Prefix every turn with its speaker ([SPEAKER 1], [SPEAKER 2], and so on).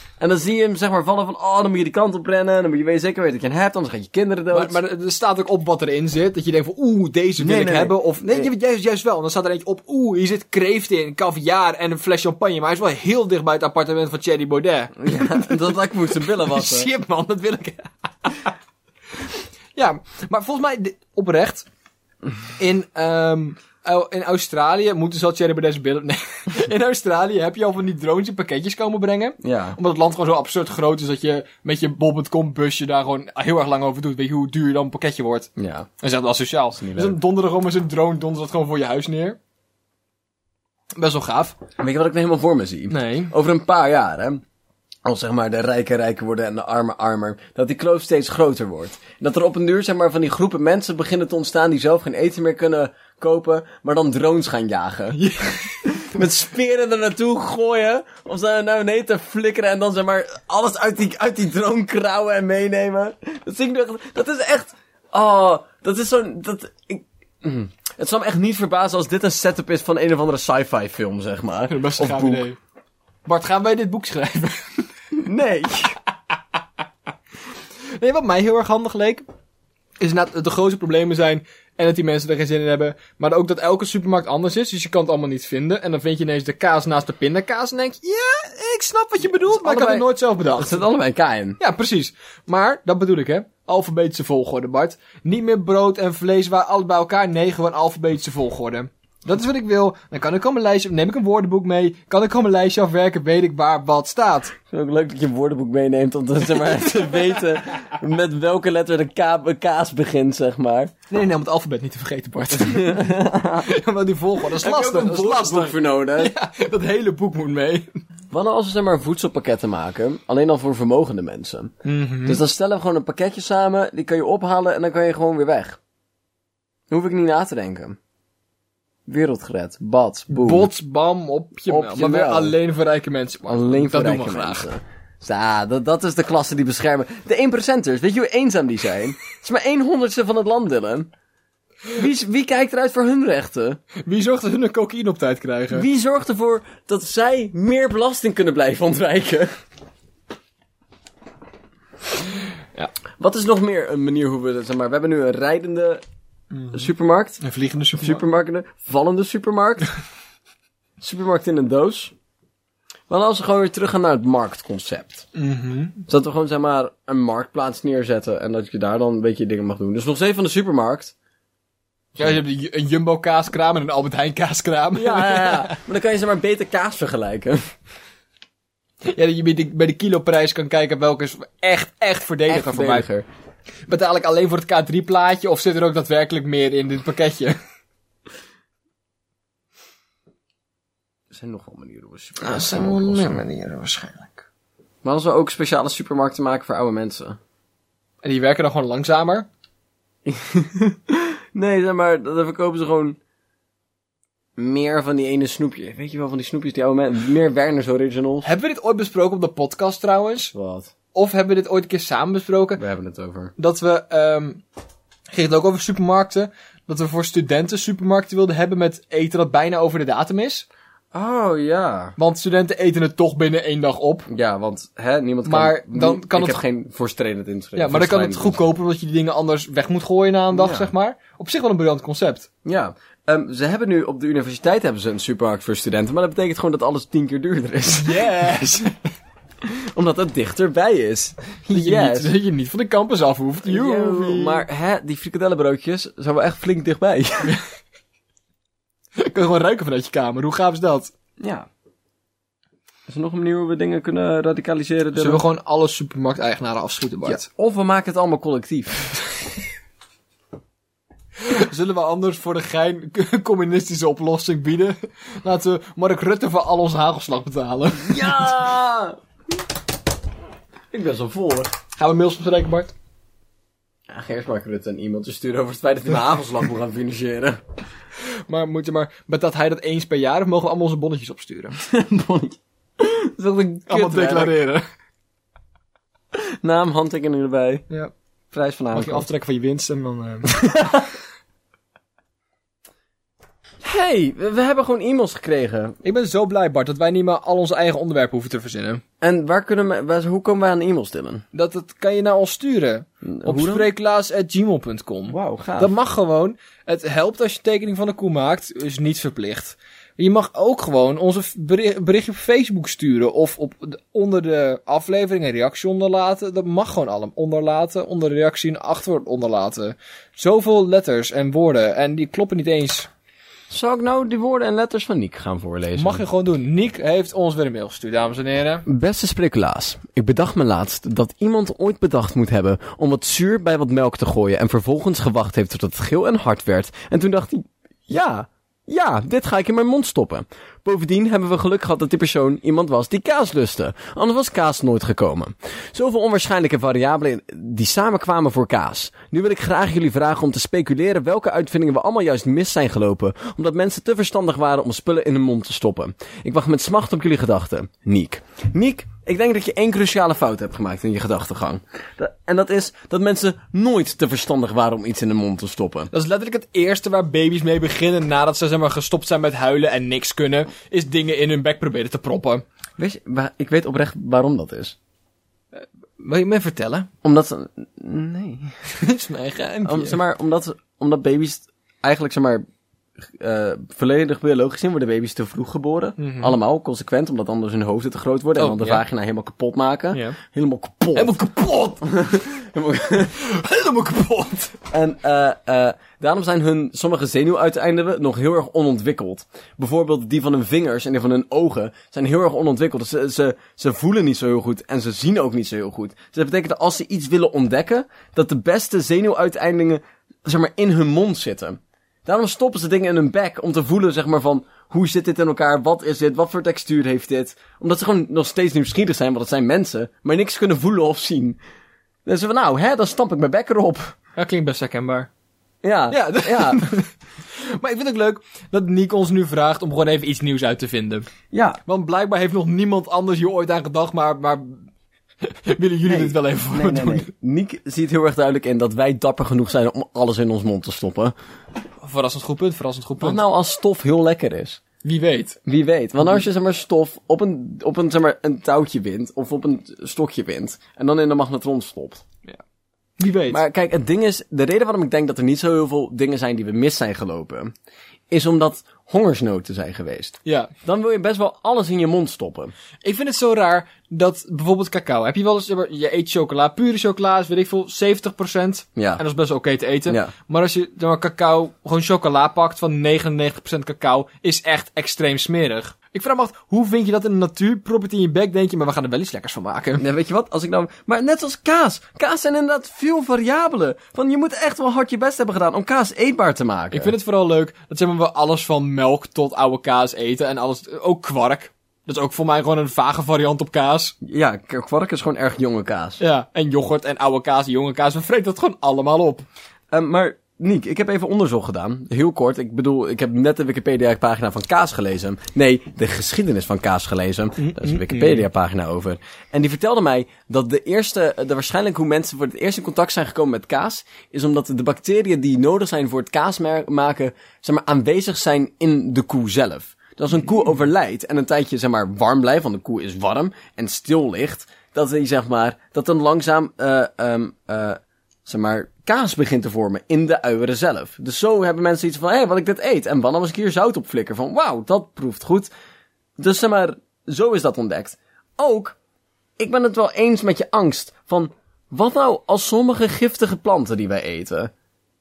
[SPEAKER 1] En dan zie je hem zeg maar vallen van, oh, dan moet je die kant op rennen. Dan moet je weet- zeker weten dat je hem hebt, anders gaat je kinderen dood.
[SPEAKER 2] Maar, maar er er staat ook op wat erin zit. Dat je denkt van oeh, deze wil
[SPEAKER 1] Nee,
[SPEAKER 2] ik
[SPEAKER 1] nee,
[SPEAKER 2] hebben.
[SPEAKER 1] nee.
[SPEAKER 2] Of nee,
[SPEAKER 1] Nee.
[SPEAKER 2] ju- Juist, juist wel. En dan staat er eentje op oeh, hier zit kreeft in, caviar en een fles champagne. Maar hij is wel heel dicht bij het appartement van Thierry Baudet.
[SPEAKER 1] Ja, dat ik moest zijn billen wassen.
[SPEAKER 2] Shit man, dat wil ik. ja, maar volgens mij, di- oprecht, in, ehm, Au- in Australië moeten ze al Cherry Baudet billen... Nee, in Australië heb je al van die drones in pakketjes komen brengen.
[SPEAKER 1] Ja.
[SPEAKER 2] Omdat het land gewoon zo absurd groot is dat je met je bob.com busje daar gewoon heel erg lang over doet. Weet je hoe duur dan een pakketje wordt?
[SPEAKER 1] Ja.
[SPEAKER 2] Dat is echt wel sociaal.
[SPEAKER 1] niet
[SPEAKER 2] Dus dan
[SPEAKER 1] leuk.
[SPEAKER 2] donderen gewoon met zo'n drone, donderen dat gewoon voor je huis neer. Best wel gaaf.
[SPEAKER 1] Weet je wat ik nou helemaal voor me zie?
[SPEAKER 2] Nee.
[SPEAKER 1] Over een paar jaar, hè. Als zeg maar de rijken rijker worden en de armen armer. Dat die kloof steeds groter wordt. En dat er op een duur zeg maar van die groepen mensen beginnen te ontstaan die zelf geen eten meer kunnen kopen. Maar dan drones gaan jagen. Met speren er naartoe gooien. Om ze naar beneden te flikkeren. En dan zeg maar alles uit die, uit die drone krauwen en meenemen. Dat zie ik nu echt- Dat is echt... Oh, dat is zo'n... Dat, ik, mm. Het zou me echt niet verbazen als dit een setup is van een of andere sci-fi film, zeg maar.
[SPEAKER 2] Best een
[SPEAKER 1] Of
[SPEAKER 2] gaaf
[SPEAKER 1] boek.
[SPEAKER 2] idee. Bart, gaan wij dit boek schrijven?
[SPEAKER 1] Nee.
[SPEAKER 2] Nee, wat mij heel erg handig leek, is inderdaad dat de grote problemen zijn en dat die mensen er geen zin in hebben. Maar ook dat elke supermarkt anders is, dus je kan het allemaal niet vinden. En dan vind je ineens de kaas naast de pindakaas en denk je, ja, ik snap wat je bedoelt, maar ik had het
[SPEAKER 1] allebei-
[SPEAKER 2] nooit zelf
[SPEAKER 1] Dat
[SPEAKER 2] bedacht.
[SPEAKER 1] zit allebei een K in.
[SPEAKER 2] Ja, precies. Maar, dat bedoel ik hè, alfabetische volgorde Bart. Niet meer brood en vlees waar alles bij elkaar, nee, gewoon alfabetische volgorde. Dat is wat ik wil. Dan kan ik al mijn lijstje, neem ik een woordenboek mee, kan ik al mijn lijstje afwerken, weet ik waar wat staat.
[SPEAKER 1] Ik vind het ook leuk dat je een woordenboek meeneemt om te, zeg maar, te weten met welke letter de K een kaas begint, zeg maar.
[SPEAKER 2] Nee, nee, nee, om het alfabet niet te vergeten, Bart. ja, maar die volgorde, dat is lastig. Dat is lastig.
[SPEAKER 1] voor nodig?
[SPEAKER 2] Ja, dat hele boek moet mee.
[SPEAKER 1] Wanneer als we zeg maar voedselpakketten maken, alleen al voor vermogende mensen.
[SPEAKER 2] Mhm.
[SPEAKER 1] Dus dan stellen we gewoon een pakketje samen, die kan je ophalen en dan kan je gewoon weer weg. Dan hoef ik niet na te denken. Wereld gered, bad, boem.
[SPEAKER 2] Bots, bam, op je,
[SPEAKER 1] Op
[SPEAKER 2] mel.
[SPEAKER 1] je
[SPEAKER 2] maar weer
[SPEAKER 1] mel.
[SPEAKER 2] alleen voor rijke mensen. Bart.
[SPEAKER 1] Alleen voor
[SPEAKER 2] dat
[SPEAKER 1] rijke
[SPEAKER 2] doen we graag.
[SPEAKER 1] mensen. Dus Ja, dat, dat is de klasse die beschermen. De 1%ers, weet je hoe eenzaam die zijn? Het is maar 1 honderdste van het land, Dylan. Wie, is- wie kijkt eruit voor hun rechten?
[SPEAKER 2] Wie zorgt dat hun een cocaïne op tijd krijgen?
[SPEAKER 1] Wie zorgt ervoor dat zij meer belasting kunnen blijven ontwijken?
[SPEAKER 2] Ja.
[SPEAKER 1] Wat is nog meer een manier hoe we dat zeg maar? We hebben nu een rijdende supermarkt,
[SPEAKER 2] Een vliegende supermarkt.
[SPEAKER 1] supermarkten, vallende supermarkt, supermarkt in een doos. Maar als we gewoon weer teruggaan naar het marktconcept.
[SPEAKER 2] Mhm.
[SPEAKER 1] Dus dat we gewoon zeg maar een marktplaats neerzetten en dat je daar dan een beetje dingen mag doen. Dus nog steeds van de supermarkt.
[SPEAKER 2] Ja, je hebt een Ju- een Jumbo kaaskraam en een Albert Heijn kaaskraam.
[SPEAKER 1] Ja, ja, ja. maar dan kan je zeg maar beter kaas vergelijken.
[SPEAKER 2] Ja, dat je bij de, bij de kiloprijs kan kijken welke is echt, echt verdediger
[SPEAKER 1] Echt
[SPEAKER 2] voor mij.
[SPEAKER 1] verdediger.
[SPEAKER 2] Betaal ik alleen voor het K3-plaatje of zit er ook daadwerkelijk meer in dit pakketje?
[SPEAKER 1] Er zijn nogal manieren hoe we
[SPEAKER 2] Ja, dat
[SPEAKER 1] supermarkten
[SPEAKER 2] zijn wel
[SPEAKER 1] kunnen oplossen.
[SPEAKER 2] meer manieren waarschijnlijk.
[SPEAKER 1] Maar als we ook speciale supermarkten maken voor oude mensen.
[SPEAKER 2] En die werken dan gewoon langzamer?
[SPEAKER 1] Nee, zeg maar, dan verkopen ze gewoon meer van die ene snoepje. Weet je wel, van die snoepjes die oude mensen... Meer Werner's Originals.
[SPEAKER 2] Hebben we dit ooit besproken op de podcast trouwens?
[SPEAKER 1] Wat?
[SPEAKER 2] Of hebben we dit ooit een keer samen besproken?
[SPEAKER 1] We hebben het over.
[SPEAKER 2] Dat we, ehm ging het ook over supermarkten, dat we voor studenten supermarkten wilden hebben met eten dat bijna over de datum is.
[SPEAKER 1] Oh, ja.
[SPEAKER 2] Want studenten eten het toch binnen één dag op.
[SPEAKER 1] Ja, want hè, niemand
[SPEAKER 2] Maar
[SPEAKER 1] kan...
[SPEAKER 2] dan kan
[SPEAKER 1] ik
[SPEAKER 2] het-
[SPEAKER 1] heb geen voorstredend inschrijven.
[SPEAKER 2] Ja, maar dan kan het goedkoper omdat je die dingen anders weg moet gooien na een dag,
[SPEAKER 1] Ja.
[SPEAKER 2] zeg maar. Op zich wel een briljant concept.
[SPEAKER 1] Ja. Ehm, ze hebben nu op de universiteit hebben ze een supermarkt voor studenten. Maar dat betekent gewoon dat alles tien keer duurder is.
[SPEAKER 2] Yes!
[SPEAKER 1] Omdat het dichterbij is.
[SPEAKER 2] dat, je niet, dat je niet van de campus af hoeft.
[SPEAKER 1] Yo,
[SPEAKER 2] Joepie.
[SPEAKER 1] maar hè, die frikadellenbroodjes zijn wel echt flink dichtbij.
[SPEAKER 2] Je kan gewoon ruiken vanuit je kamer. Hoe gaaf is dat?
[SPEAKER 1] Ja. Is er nog een manier hoe we dingen kunnen radicaliseren?
[SPEAKER 2] Zullen we
[SPEAKER 1] Dylan?
[SPEAKER 2] gewoon alle supermarkteigenaren afschieten, Bart?
[SPEAKER 1] Ja, Of we maken het allemaal collectief.
[SPEAKER 2] Zullen we anders voor de gein een communistische oplossing bieden? Laten we Mark Rutte voor al onze hagelslag betalen.
[SPEAKER 1] Ja! Ik ben zo vol.
[SPEAKER 2] Gaan we mails bespreken, Bart?
[SPEAKER 1] Ja, Geers maakt Rutte een e-mailtje sturen over het feit dat hij mijn hagelslag moet gaan financieren.
[SPEAKER 2] Maar moet je maar, betaalt hij dat eens per jaar of mogen we allemaal onze bonnetjes opsturen?
[SPEAKER 1] Bonnie. Dat is ook een
[SPEAKER 2] Allemaal
[SPEAKER 1] kutwerk.
[SPEAKER 2] declareren.
[SPEAKER 1] Naam, handtekening erbij.
[SPEAKER 2] Ja.
[SPEAKER 1] Prijs van
[SPEAKER 2] Mag je
[SPEAKER 1] aankoop.
[SPEAKER 2] aftrekken van je winst en dan... eh,
[SPEAKER 1] hey, we, we hebben gewoon e-mails gekregen.
[SPEAKER 2] Ik ben zo blij, Bart, dat wij niet meer al onze eigen onderwerpen hoeven te verzinnen.
[SPEAKER 1] En waar kunnen we, waar- hoe komen wij aan e-mails, Timmen?
[SPEAKER 2] Dat, dat kan je naar ons sturen. Op
[SPEAKER 1] Hoe dan?
[SPEAKER 2] spreeklaas.gmail.com.
[SPEAKER 1] Wauw, gaaf.
[SPEAKER 2] Ah. Dat mag gewoon. Het helpt als je tekening van de koe maakt. Is niet verplicht. Je mag ook gewoon onze f- beri- berichtje op Facebook sturen. Of op de- onder de aflevering een reactie onderlaten. Dat mag gewoon allemaal. Onderlaten, onder de reactie een achterwoord onderlaten. Zoveel letters en woorden. En die kloppen niet eens.
[SPEAKER 1] Zal ik nou die woorden en letters van Niek gaan voorlezen?
[SPEAKER 2] Mag je gewoon doen. Nick heeft ons weer een mail gestuurd, dames en heren.
[SPEAKER 1] Beste speculaas, ik bedacht me laatst dat iemand ooit bedacht moet hebben om wat zuur bij wat melk te gooien en vervolgens gewacht heeft tot het geel en hard werd. En toen dacht hij, ja, ja, dit ga ik in mijn mond stoppen. Bovendien hebben we geluk gehad dat die persoon iemand was die kaas lustte. Anders was kaas nooit gekomen. Zoveel onwaarschijnlijke variabelen die samenkwamen voor kaas. Nu wil ik graag jullie vragen om te speculeren welke uitvindingen we allemaal juist mis zijn gelopen, omdat mensen te verstandig waren om spullen in hun mond te stoppen. Ik wacht met smacht op jullie gedachten. Niek. Niek, ik denk dat je één cruciale fout hebt gemaakt in je gedachtegang. Da- En dat is dat mensen nooit te verstandig waren om iets in hun mond te stoppen.
[SPEAKER 2] Dat is letterlijk het eerste waar baby's mee beginnen nadat ze zeg maar, gestopt zijn met huilen en niks kunnen. Is dingen in hun bek proberen te proppen.
[SPEAKER 1] Weet je, wa- ik weet oprecht waarom dat is.
[SPEAKER 2] Wil je me vertellen?
[SPEAKER 1] Omdat ze... Nee.
[SPEAKER 2] Dit is mijn geheim.
[SPEAKER 1] Om, zeg maar, omdat, omdat baby's eigenlijk, zeg maar, eh, volledig biologisch gezien worden baby's te vroeg geboren. Allemaal, consequent, omdat anders hun hoofden te groot worden en
[SPEAKER 2] Mhm. Oh,
[SPEAKER 1] dan de
[SPEAKER 2] ja.
[SPEAKER 1] vagina helemaal kapot maken.
[SPEAKER 2] Ja.
[SPEAKER 1] Helemaal kapot.
[SPEAKER 2] Helemaal kapot!
[SPEAKER 1] Helemaal-
[SPEAKER 2] Helemaal kapot!
[SPEAKER 1] En eh, eh, daarom zijn hun sommige zenuwuiteinden nog heel erg onontwikkeld. Bijvoorbeeld die van hun vingers en die van hun ogen zijn heel erg onontwikkeld. Dus Ze, ze, ze voelen niet zo heel goed en ze zien ook niet zo heel goed. Dus dat betekent dat als ze iets willen ontdekken, dat de beste zenuwuiteindingen zeg maar, in hun mond zitten. Daarom stoppen ze dingen in hun bek om te voelen zeg maar, van hoe zit dit in elkaar, wat is dit, wat voor textuur heeft dit. Omdat ze gewoon nog steeds nieuwsgierig zijn, want het zijn mensen, maar niks kunnen voelen of zien. Dan zeggen we, nou, hè, dan stamp ik mijn bek erop.
[SPEAKER 2] Dat klinkt best herkenbaar.
[SPEAKER 1] Ja,
[SPEAKER 2] Ja, d-
[SPEAKER 1] ja.
[SPEAKER 2] Maar ik vind het leuk dat Nick ons nu vraagt om gewoon even iets nieuws uit te vinden.
[SPEAKER 1] Ja.
[SPEAKER 2] Want blijkbaar heeft nog niemand anders hier ooit aan gedacht, maar, maar willen jullie dit wel even voor
[SPEAKER 1] Nee,
[SPEAKER 2] me
[SPEAKER 1] nee,
[SPEAKER 2] doen?
[SPEAKER 1] nee. Niek ziet heel erg duidelijk in dat wij dapper genoeg zijn om alles in ons mond te stoppen.
[SPEAKER 2] Verrassend goed punt, verrassend goed
[SPEAKER 1] Wat
[SPEAKER 2] punt.
[SPEAKER 1] nou als stof heel lekker is?
[SPEAKER 2] Wie weet.
[SPEAKER 1] Wie weet. Want als je zeg maar, stof op, een, op een, zeg maar, een touwtje bindt of op een stokje bindt en dan in de magnetron stopt.
[SPEAKER 2] Wie weet.
[SPEAKER 1] Maar kijk, het ding is, de reden waarom ik denk dat er niet zo heel veel dingen zijn die we mis zijn gelopen, is omdat hongersnoten zijn geweest.
[SPEAKER 2] Ja.
[SPEAKER 1] Dan wil je best wel alles in je mond stoppen.
[SPEAKER 2] Ik vind het zo raar dat bijvoorbeeld cacao. Heb je wel eens, je eet chocola, pure chocola is weet ik veel, 70%. En
[SPEAKER 1] Ja.
[SPEAKER 2] dat is best wel oké te eten.
[SPEAKER 1] Ja.
[SPEAKER 2] Maar als je zeg maar, cacao, gewoon chocola pakt van 99% cacao, is echt extreem smerig. Ik vraag me af, hoe vind je dat in de natuur? Prop het in je bek, denk je, maar we gaan er wel iets lekkers van maken.
[SPEAKER 1] Ja, weet je wat? Als ik dan... Maar net als kaas. Kaas zijn inderdaad veel variabelen. Van je moet echt wel hard je best hebben gedaan om kaas eetbaar te maken.
[SPEAKER 2] Ik vind het vooral leuk dat zeg maar, we alles van melk tot oude kaas eten en alles, ook kwark. Dat is ook voor mij gewoon een vage variant op kaas.
[SPEAKER 1] Ja, k- kwark is gewoon erg jonge kaas.
[SPEAKER 2] Ja, en yoghurt en oude kaas en jonge kaas. We vreten dat gewoon allemaal op.
[SPEAKER 1] Eh, maar Niek, ik heb even onderzoek gedaan. Heel kort. Ik bedoel, ik heb net de Wikipedia-pagina van kaas gelezen. Nee, de geschiedenis van kaas gelezen. Daar is een Wikipedia-pagina over. En die vertelde mij dat de eerste, de waarschijnlijk hoe mensen voor het eerst in contact zijn gekomen met kaas, is omdat de bacteriën die nodig zijn voor het kaas mer- maken, zeg maar, aanwezig zijn in de koe zelf. Dus als een koe overlijdt en een tijdje, zeg maar, warm blijft, want de koe is warm en stil ligt, dat die, zeg maar, dat dan langzaam, eh ehm eh zeg maar, kaas begint te vormen in de uieren zelf. Dus zo hebben mensen iets van, hé, wat ik dit eet. En wanneer als ik hier zout op flikker van, wauw, dat proeft goed. Dus zeg maar, zo is dat ontdekt. Ook, ik ben het wel eens met je angst van, wat nou als sommige giftige planten die wij eten